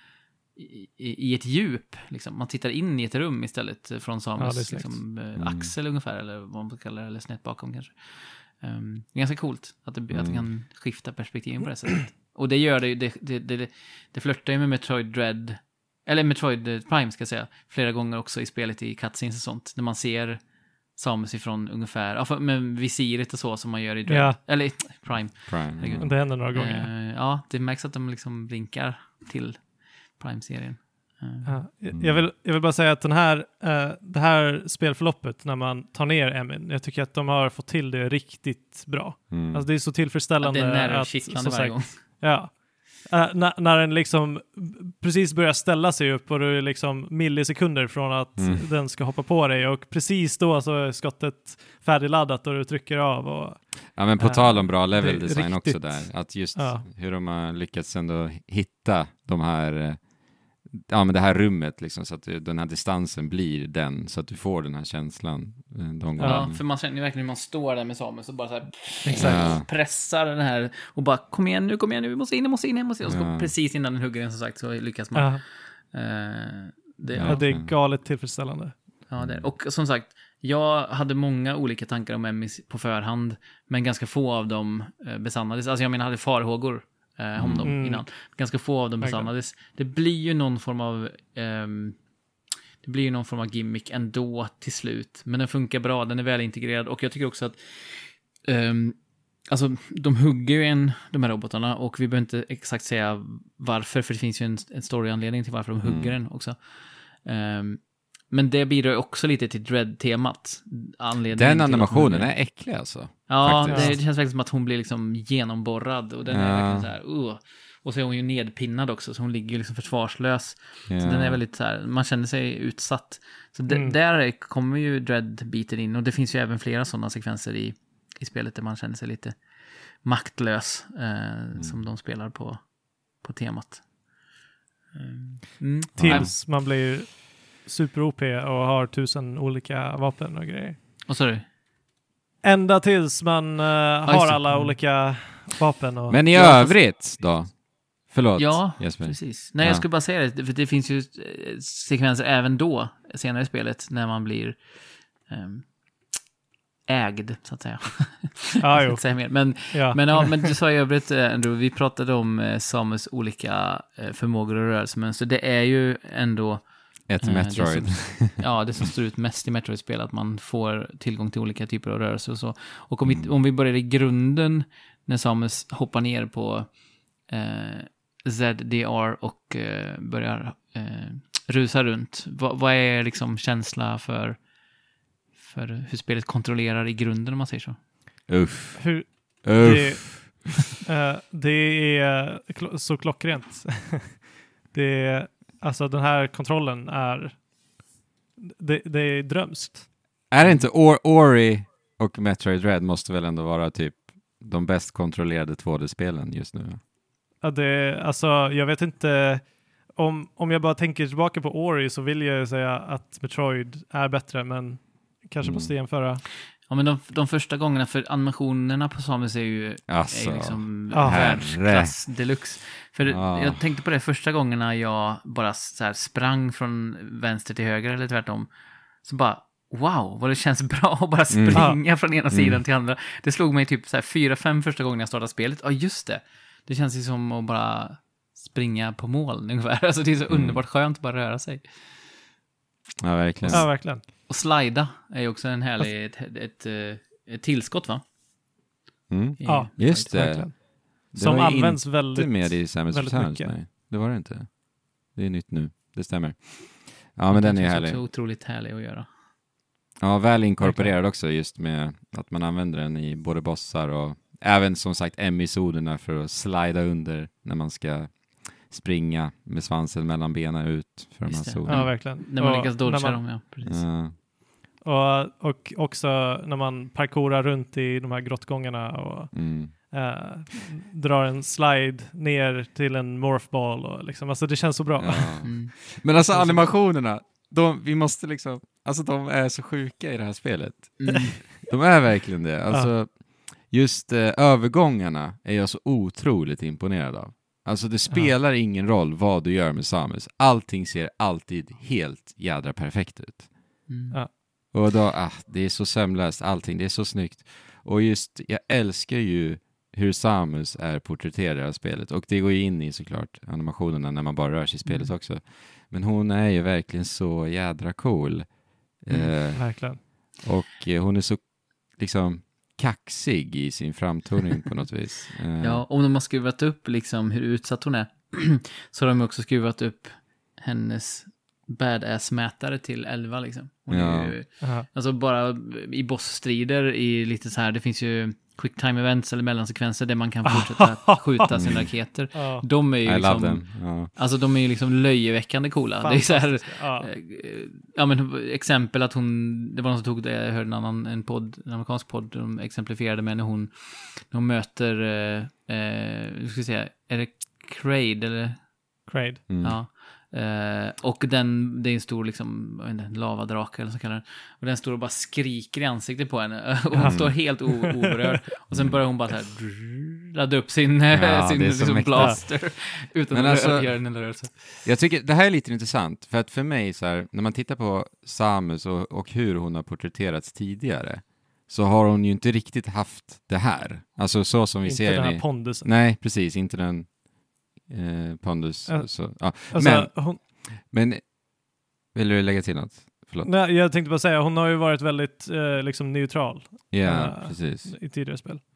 i, i ett djup, liksom. Man tittar in i ett rum istället från Ja, Samus snyggt. liksom, eh, Mm. axel ungefär, eller vad man får kalla det, eller snett bakom kanske. Um, ganska coolt att det, att det Mm. kan skifta perspektiven på det sättet. Och det gör det ju, det, det, det, det flörtar ju med Metroid Dread, eller Metroid Prime ska jag säga, flera gånger också i spelet i cutscenes och sånt, när man ser Samus ifrån ungefär, ja, med visiret och så som man gör i Dread, Ja. eller Prime. Prime. Herregud. det händer några gånger. Eh, ja, det märks att de liksom blinkar till Prime-serien. Eh, Ja, jag- jag, vill, jag vill bara säga att den här, eh, det här spelförloppet när man tar ner Emin, jag tycker att de har fått till det riktigt bra. Mm. Alltså det är så tillfredsställande. det är att, nervkittlande varje gång. Ja. Eh, när, när den liksom precis börjar ställa sig upp och du är liksom millisekunder från att Mm. den ska hoppa på dig och precis då så är skottet färdigladdat och du trycker av. Och, Ja, men på Eh, tal om bra level design också riktigt- där, att just Ja. hur de har lyckats ändå hitta de här, ja men det här rummet liksom, så att den här distansen blir den, så att du får den här känslan eh, de. Ja, för man känner ju verkligen hur man står där med Samus och bara så här. Ja. pressar den här och bara kom igen nu, kom igen nu, vi måste in, vi måste in, vi måste in. Och så Ja. precis innan den hugger den som sagt så lyckas man. ja, Eh, det, Ja. ja, det är galet tillfredsställande. Ja, det är. Och som sagt, jag hade många olika tankar om Emmys på förhand, men ganska få av dem eh, besannades. Alltså jag menar, jag hade farhågor eh, om dem Mm. innan. Ganska få av dem besannades. Det blir ju någon form av... ehm, det blir ju någon form av gimmick ändå till slut. Men den funkar bra, den är väl integrerad och jag tycker också att... ehm, alltså, de hugger ju en, de här robotarna och vi behöver inte exakt säga varför, för det finns ju en, en storyanledning till varför de hugger den också. Ehm, men det bidrar också lite till Dread-temat. Anledningen till Den animationen är äcklig alltså. Ja, det, det känns verkligen som att hon blir liksom genomborrad och den är Ja. verkligen så här, uh. Och så är hon ju nedpinnad också, så hon ligger ju liksom försvarslös. Ja. Så den är väldigt så här, man känner sig utsatt. Så Mm. där kommer ju Dread-biten in och det finns ju även flera sådana sekvenser i, i spelet där man känner sig lite maktlös, eh, som de spelar på, på temat. Mm. Tills man blir super-OP och har tusen olika vapen och grejer. Och så är det. Ända tills man eh, just har alla Mm. olika vapen. Och, Men i Ja, övrigt då? Förlåt Ja, Jesper. Precis. Nej, Ja. jag skulle bara säga det, för det finns ju eh, sekvenser även då, senare i spelet, när man blir ehm, ägd, så att säga. Ja, Jag jo. säga mer. Men, Ja. men, ja, men du sa i övrigt, eh, Andrew, vi pratade om eh, Samus olika eh, förmågor och rörelsemönster. Det är ju ändå Ett Eh, Metroid. det ja, det som står ut mest i Metroid-spel, att man får tillgång till olika typer av rörelser och så. Och om vi, om vi börjar i grunden, när Samus hoppar ner på eh, ZDR och eh, börjar eh, rusa runt, vad, vad är liksom känsla för, för hur spelet kontrollerar i grunden, om man säger så? Uff. Hur, Uff. Eh, det är så klockrent. det är, alltså den här kontrollen är, det, det är drömskt. Är det inte Or Ori och Metroid Dread måste väl ändå vara typ de bäst kontrollerade 2D-spelen just nu? Ja, det, alltså, jag vet inte om, om jag bara tänker tillbaka på Ori så vill jag ju säga att Metroid är bättre, men kanske Mm. måste jämföra. Ja, men de, de första gångerna, för animationerna på Samus är ju, Alltså, är ju liksom Ja. världsklass deluxe. För Ja. jag tänkte på det första gångerna jag bara så här sprang från vänster till höger eller tvärtom. Så bara, wow, vad det känns bra att bara Mm. springa från ena sidan Mm. till andra. Det slog mig typ så här fyra, fem första gången jag startade spelet. Ja, just det. Det känns ju som att bara springa på mål ungefär. Alltså det är så Mm. underbart skönt att bara röra sig. ja verkligen. Ja, verkligen. Och slida är ju också en härlig, ett, ett, ett, eh, ett tillskott va? Mm. Ja, Just det. verkligen. Det Som används väldigt... med i Samus väldigt Returns, mycket. nej. Det var det inte. Det är nytt nu, det stämmer. Ja, men den är härlig. också otroligt härlig att göra. Ja, väl inkorporerad också just med att man använder den i både bossar och även som sagt M-isoderna för att slida under när man ska springa med svansen mellan benen ut för de här Just zonerna. Ja, verkligen. När man Och lyckas dodga dem, ja. Precis. Ja. och, och också när man parkourar runt i de här grottgångarna och Mm. Eh, drar en slide ner till en morphball. Och liksom, alltså det känns så bra. Ja. Mm. Men alltså animationerna, de, vi måste liksom, alltså de är så sjuka i det här spelet. Mm. De är verkligen det. Alltså, just eh, övergångarna är jag så otroligt imponerad av. Alltså det spelar ingen roll vad du gör med Samus. Allting ser alltid helt jädra perfekt ut. Mm. Ja. Och då, ah, det är så sömlöst, allting, det är så snyggt. Och just, jag älskar ju hur Samus är porträtterad här spelet. Och det går ju in i såklart animationerna när man bara rör sig i spelet Mm. också. Men hon är ju verkligen så jädra cool. Mm. Eh, Verkligen. och eh, hon är så liksom kaxig i sin framtoning på något vis. Eh, Ja, om de har skruvat upp liksom hur utsatt hon är, så har de också skruvat upp hennes badass-mätare till 11 liksom. Hon Ja. är ju, Ja. alltså bara i bossstrider i lite så här, det finns ju quick time events eller mellansekvenser där man kan fortsätta skjuta sina raketer. Ja. De är ju I liksom. Ja. alltså de är ju liksom löjeväckande coola. Det är så här. Ja. Eh, Ja men exempel att hon, det var någon som tog det, jag hörde en annan, en podd, en amerikansk podd, de exemplifierade med när hon, när hon möter, eh, eh, hur ska säga, är det Kraid eller? Crade. Mm. Ja. Eh, och den, det är en stor liksom, inte, lavadrake eller så kallar den. Och den står och bara skriker i ansiktet på henne. Och hon Mm. står helt oberörd. Och sen börjar hon bara så här drrrr, ladda upp sin, Ja, sin liksom blaster. Utan Men att alltså- göra en rörelse. Jag tycker det här är lite intressant, för att för mig så här, när man tittar på Samus och, och hur hon har porträtterats tidigare, så har hon ju inte riktigt haft det här. Alltså så som vi Inte ser den henne här pondusen. Nej, precis, inte den eh, pondus. Ja. Så, ja. Alltså, men, hon, men, vill du lägga till något? Förlåt. nej, jag tänkte bara säga, hon har ju varit väldigt eh, liksom neutral Ja, Ja. precis. i tidigare spel.